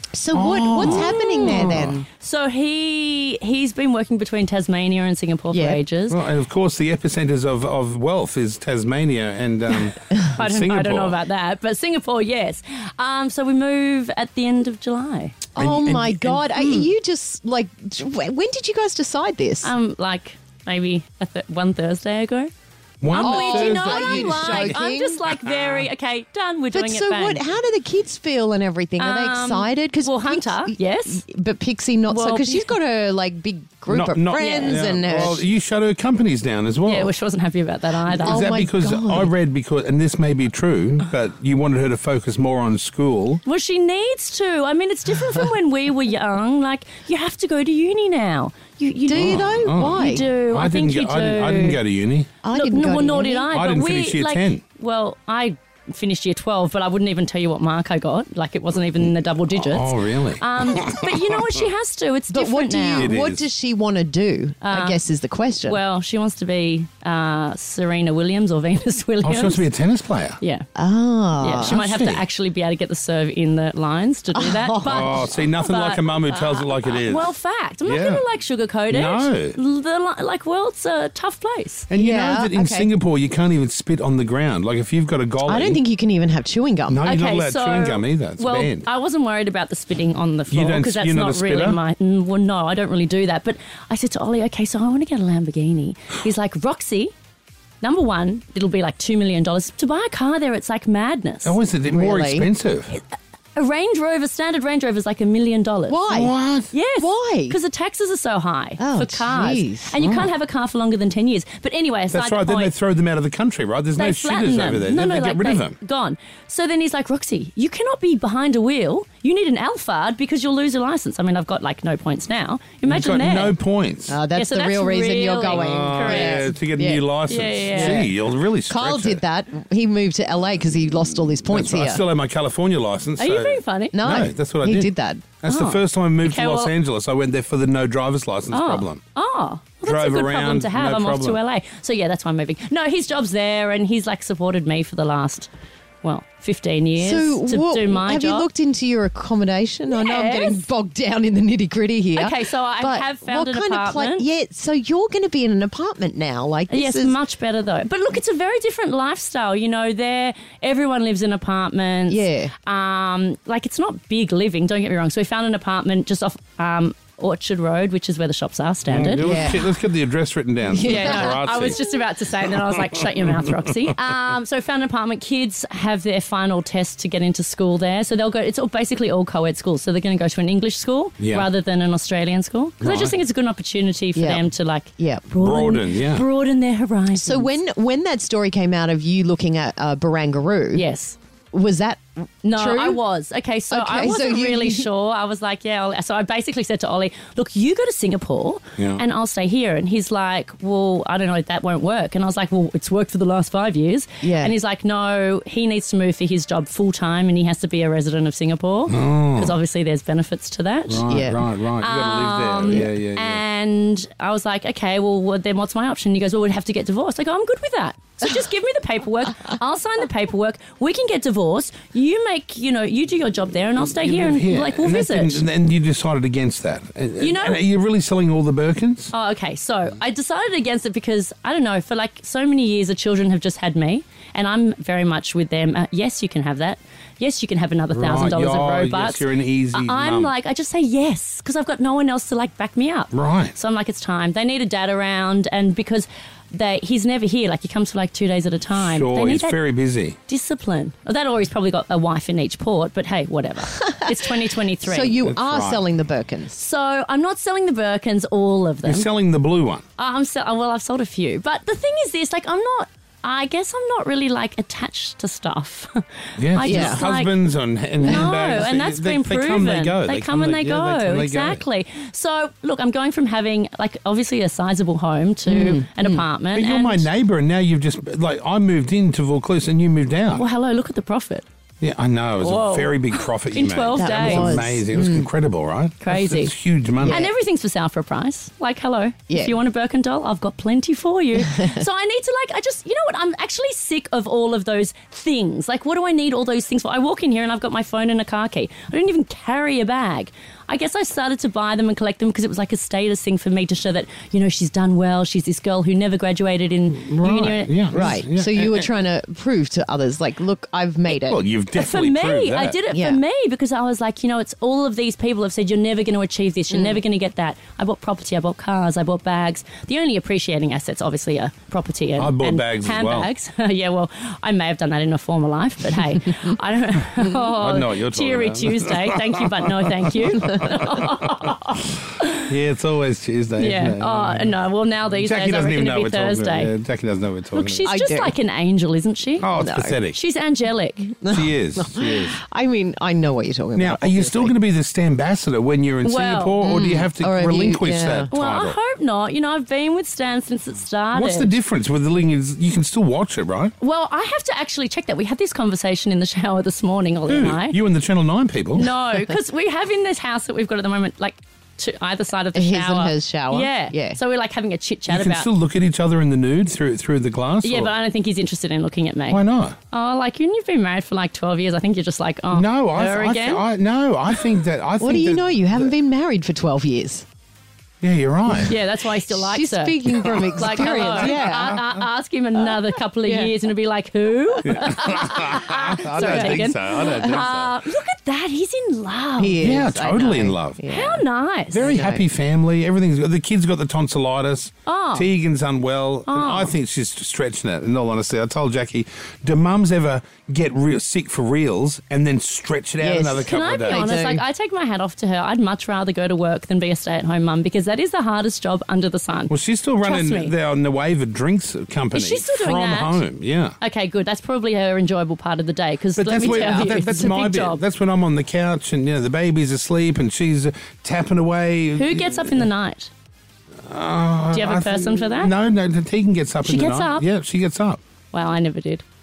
So what what's happening there then? So he he's been working between Tasmania and Singapore Yeah. for ages. Well, and of course, the epicenters of, of wealth is Tasmania and um, I don't, Singapore. I don't know about that, but Singapore, yes. Um, so we move at the end of July, oh and- my and- hmm. god! Are you just like when did you guys decide this? um, like maybe a th- one Thursday ago. One Oh, Do you know what Thursday. I'm Are you like? I'm joking? just like very okay. Done. We're but doing so it. Bang. what? How do the kids feel and everything? Are they Um, excited? Because well, Hunter, yes. but Pixie not so Well, because she's got her like big group Not- of not- friends yeah. and uh, her. Well, you shut her companies down as well. Yeah, well, she wasn't happy about that either. Is Oh that my because God. I read because, and this may be true, but you wanted her to focus more on school. Well, she needs to. I mean, it's different from when we were young. Like, you have to go to uni now. You, you do you though? oh. Why? You do. I, think didn't you go, I do. didn't, I didn't go to uni. I Look, didn't no, go well, to nor uni. did I. I but didn't we, finish year like, 10. Well, I finished year 12, but I wouldn't even tell you what mark I got. Like, it wasn't even in the double digits. Oh, really? Um, but you know what? She has to. It's But different what do now. Uh, It you? What is. does she want to do? I guess is the question. Well, she wants to be uh, Serena Williams or Venus Williams. I was supposed Oh, to be a tennis player. yeah. ah, yeah, she might have to see. actually be able to get the serve in the lines to do that. Oh, But see, nothing like a mum who tells it like it is. well, fact. I'm not Yeah. going to like sugarcoat it. No. The, li- like, world's a tough place. and you yeah, know that in okay. Singapore you can't even spit on the ground. Like if you've got a goal, I don't think you can even have chewing gum. No, you're not allowed chewing gum either. It's well, uh, banned. I wasn't worried about the spitting on the floor don't- because that's you're not a really spitter? my. mm, Well, no, I don't really do that. But I said to Ollie, okay, so I want to get a Lamborghini. He's like, Roxy, number one, it'll be like two million dollars to buy a car there. It's like madness. Oh, is it more Really? expensive? A Range Rover, standard Range Rover, is like a million dollars. Why? What? Yes. Why? Because the taxes are so high Oh, for cars, jeez. and you can't have a car for longer than ten years. But anyway, aside That's right. the Then point, they throw them out of the country, right? There's no they shooters flatten them. over there. No, then no, they like get rid of they- them. Gone. So then he's like, Roxy, you cannot be behind a wheel. You need an Alphard because you'll lose your license. I mean, I've got like no points now. You've got Imagine that. no points. Oh, that's Yeah, so the that's real reason you're really- going. Oh, Oh, yeah, correct. to get a Yeah. new license. Yeah, yeah. Gee, you'll really stretch Carl it. did that. He moved to LA because he lost all his points That's right. I here. still have my California license. Are so you being funny? no, No, that's what I he did. that. That's the Oh. first time I moved Okay, to Los well- Angeles. I went there for the no driver's license Oh. problem. Oh, well, that's Drove a good around, problem to have. no I'm off to problem. LA. So yeah, that's why I'm moving. No, his job's there, and he's like supported me for the last, well, 15 years So, to what, do my have job. you looked into your accommodation? I know I'm getting Yes. bogged down in the nitty gritty here. Okay, so I but have found what an kind Of apartment. pla- yeah, so you're going to be in an apartment now. Like this yes, is much better though. But look, it's a very different lifestyle. You know, there everyone lives in apartments. Yeah. Um, like it's not big living. Don't get me wrong. So we found an apartment just off um, Orchard Road, which is where the shops are standard. Yeah, Yeah. Let's, get, let's get the address written down. so Yeah, no, paparazzi. I was just about to say, and then I was like, "Shut your mouth, Roxy." Um, so, we found an apartment. Kids have their final test to get into school there, so they'll go. It's all basically all co-ed schools, so they're going to go to an English school Yeah. rather than an Australian school. Because I Right. just think it's a good opportunity for Yeah. them to like, Yeah. Broaden, yeah. broaden their horizons. So when when that story came out of you looking at uh, Barangaroo, yes, Was that No, true? I was. Okay, so I Okay, so wasn't you- really sure. I was like, yeah. I'll, so I basically said to Ollie, look, you go to Singapore Yeah. and I'll stay here. And he's like, well, I don't know, that won't work. And I was like, well, it's worked for the last five years. Yeah. And he's like, no, he needs to move for his job full time and he has to be a resident of Singapore because obviously there's benefits to that. Oh. Right, Yeah. right, right. You got to Um, live there. Yeah, yeah, yeah. And I was like, okay, well, what- then what's my option? He goes, well, we'd have to get divorced. I go, I'm good with that. So just give me the paperwork. I'll sign the paperwork. We can get divorced. You make, you know, you do your job there and I'll stay You here live and like, we'll and that visit. didn't- And you decided against that. You know- are you really selling all the Birkins? Oh, okay. So I decided against it because I don't know. For like so many years, the children have just had me, and I'm very much with them. Uh, yes, you can have that. Yes, you can have another thousand Right. dollars of Oh, yes, Robux. you're an easy I- I'm mum. like, I just say yes because I've got no one else to like back me up. Right. So I'm like, it's time. They need a dad around, and because they, he's never here. Like he comes for like two days at a time. they sure, need he's that very busy. discipline. Oh, that or he's probably got a wife in each port. But hey, whatever. it's 2023. So you That's are right. selling the Birkins. So I'm not selling the Birkins, all of them. You're selling the blue one. I'm so, oh, well, I've sold a few, but the thing is this: like, I'm not. I guess I'm not really like attached to stuff. Yeah, just I Yeah. like- husbands and, and no, handbags. and that's they, been they proven. come, they go. They come and they go. yeah, they come, they go. exactly. So look, I'm going from having like obviously a sizable home to an apartment. Hmm. But you're and- my neighbour, and now you've just like I moved into Vaucluse and you moved out. Well, hello. Look at the profit. Yeah, I know. It was a Whoa. very big profit you In made. 12 That days. It was was. amazing. It was incredible, right? That's- Crazy. That's huge money. And everything's for sale for a price. Like, hello. Yeah. If you want a Birkendall, I've got plenty for you. so I need to, like, I just, you know what? I'm actually sick of all of those things. Like, what do I need all those things for? I walk in here and I've got my phone and a car key. I don't even carry a bag. I guess I started to buy them and collect them because it was like a status thing for me to show that, you know, she's done well. She's this girl who never graduated in Right. uni. Yeah. Right. Yeah. So you were And- trying to prove to others, like, look, I've made it. Well, you've But for definitely me, proved I that. did it Yeah. for me because I was like, you know, it's all of these people have said you're never going to achieve this, Mm. you're never going to get that. I bought property, I bought cars, I bought bags. The only appreciating assets, obviously, are property and, I bought and bags as well. handbags. yeah, well, I may have done that in a former life, but hey, I don't know. I know what you're talking Teary about. Tuesday. Thank you, but no, thank you. Yeah, it's always Tuesday. yeah. isn't it? Oh no. Well, now these Jackie days, I doesn't even know reckon it'd we're be talking about. Thursday. Yeah, Jackie doesn't know we're talking Look, she's I just do. like an angel, isn't she? about. Oh, it's No. pathetic. She's angelic. she is. She is. I mean, I know what you're talking Now, about. are you still going to be the ambassador when you're in Well, mm, Singapore, or do you have to or have you- relinquish yeah. that Well, title? I hope not. You know, I've been with Stan since it started. What's the difference with the link? Is you can still watch it, right? Well, I have to actually check that. We had this conversation in the shower this morning, Ollie and I. Mm, You and the Channel Nine people. no, because we have in this house that we've got at the moment, like to either side of the His and shower. hers shower? Yeah. Yeah. So we're like having a chit you chat can about. still look at each other in the nude through through the glass. yeah, or- but I don't think he's interested in looking at me. why not? Oh, like when you've been married for like twelve years, I think you're just like, oh, No, I, her I, again. I no, I think that I. Think What do you that- know? You haven't been married for 12 years. Yeah, you're right. yeah, that's why he still likes She's her. speaking from experience. like, hello. yeah. I, I, ask him another couple of Yeah. years, and he'll be like, who? I Sorry, don't Tegan. think so. I don't think Uh, look at that, he's in love. He so. Yeah, is, I totally know. in love. Yeah. How nice. Very Okay. happy family. Everything's good. The kid's got the tonsillitis. Oh. Tegan's unwell. And Oh. I think she's stretching it, in all honesty. I told Jackie, do mums ever get real sick for reals and then stretch it out Yes. another Can couple I of be days? honest? They do. Like, I take my hat off to her. I'd much rather go to work than be a stay-at-home mum because that is the hardest job under the sun. Well, she's still Trust me. running the, on the Wave of Drinks company Is she still doing from that? home. Yeah. okay, good. That's probably her enjoyable part of the day because But let that's me where tell you, that- it's that's a my big bit. job. That's when I'm on the couch and you know the baby's asleep and she's uh, tapping away. Who gets up in the night? Do you have a I think- person for that? No, no. Tegan gets up. She in the gets night. up? Yeah, she gets up. Wow, I never did.